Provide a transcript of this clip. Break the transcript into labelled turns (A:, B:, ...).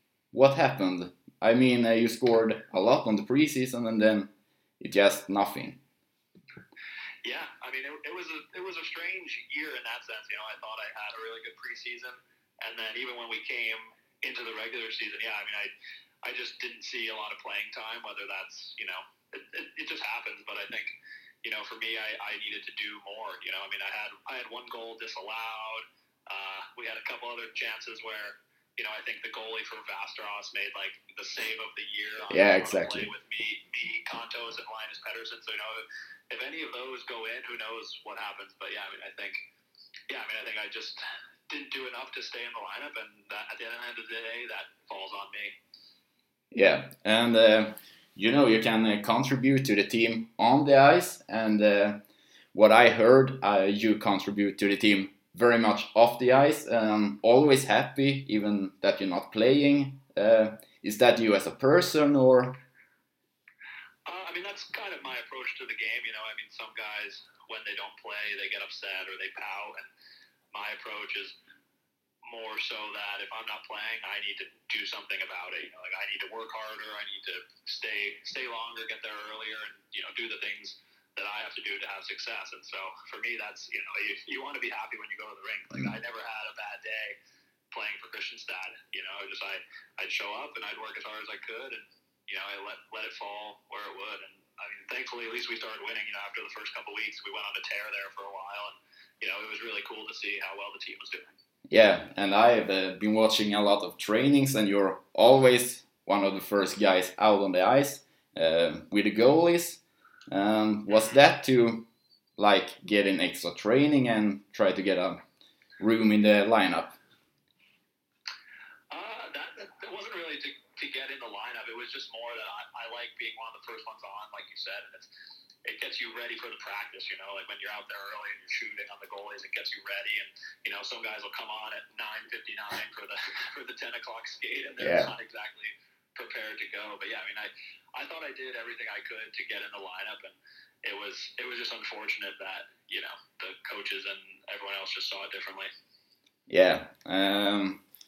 A: what happened? I mean, uh, you scored a lot on the preseason and then it just nothing.
B: Yeah, I mean, it, it was a it was a strange year in that sense. You know, I thought I had a really good preseason, and then even when we came into the regular season, yeah, I mean, I I just didn't see a lot of playing time. Whether that's you know, it, it, it just happens. But I think you know, for me, I, I needed to do more. You know, I mean, I had I had one goal disallowed. Uh, we had a couple other chances where. You know, I think the goalie for Vasteros made like the save of the year. On,
A: Yeah, exactly.
B: with me, me, Contos, and Linus Pedersen. So you know, if any of those go in, who knows what happens? But yeah, I mean, I think, yeah, I mean, I think I just didn't do enough to stay in the lineup, and that, at the end of the day, that falls on me.
A: Yeah, and uh, you know you can uh, contribute to the team on the ice, and uh, what I heard, uh, you contribute to the team very much off the ice. Um, always happy, even that you're not playing. Uh, is that you as a person, or
B: Uh, I mean, that's kind of my approach to the game. You know, I mean, some guys when they don't play, they get upset or they pout, and my approach is more so that if I'm not playing, I need to do something about it. You know, like I need to work harder, I need to stay stay longer, get there earlier, and you know, do the things that I have to do to have success. And so for me, that's you know, you, you want to be happy when you go to the rink. Like I never had a bad day playing for Christianstad. You know, just I I'd show up and I'd work as hard as I could, and you know, I let let it fall where it would. And I mean, thankfully, at least we started winning. You know, after the first couple weeks, we went on a tear there for a while, and you know, it was really cool to see how well the team was doing.
A: yeah? And I've uh, been watching a lot of trainings, and you're always one of the first guys out on the ice uh, with the goalies. Um, was that to like get in extra training and try to get a room in the lineup?
B: Uh, I was just more that I, I like being one of the first ones on, like you said, and it's it gets you ready for the practice. You know, like when you're out there early and you're shooting on the goalies, it gets you ready. And you know, some guys will come on at 9:59 for the for the 10 o'clock skate, and they're
A: Yeah.
B: not exactly prepared to go. But yeah, I mean, I I thought I did everything I could to get in the lineup, and it was it was just unfortunate that you know the coaches and everyone else just saw it differently.
A: Yeah. Um,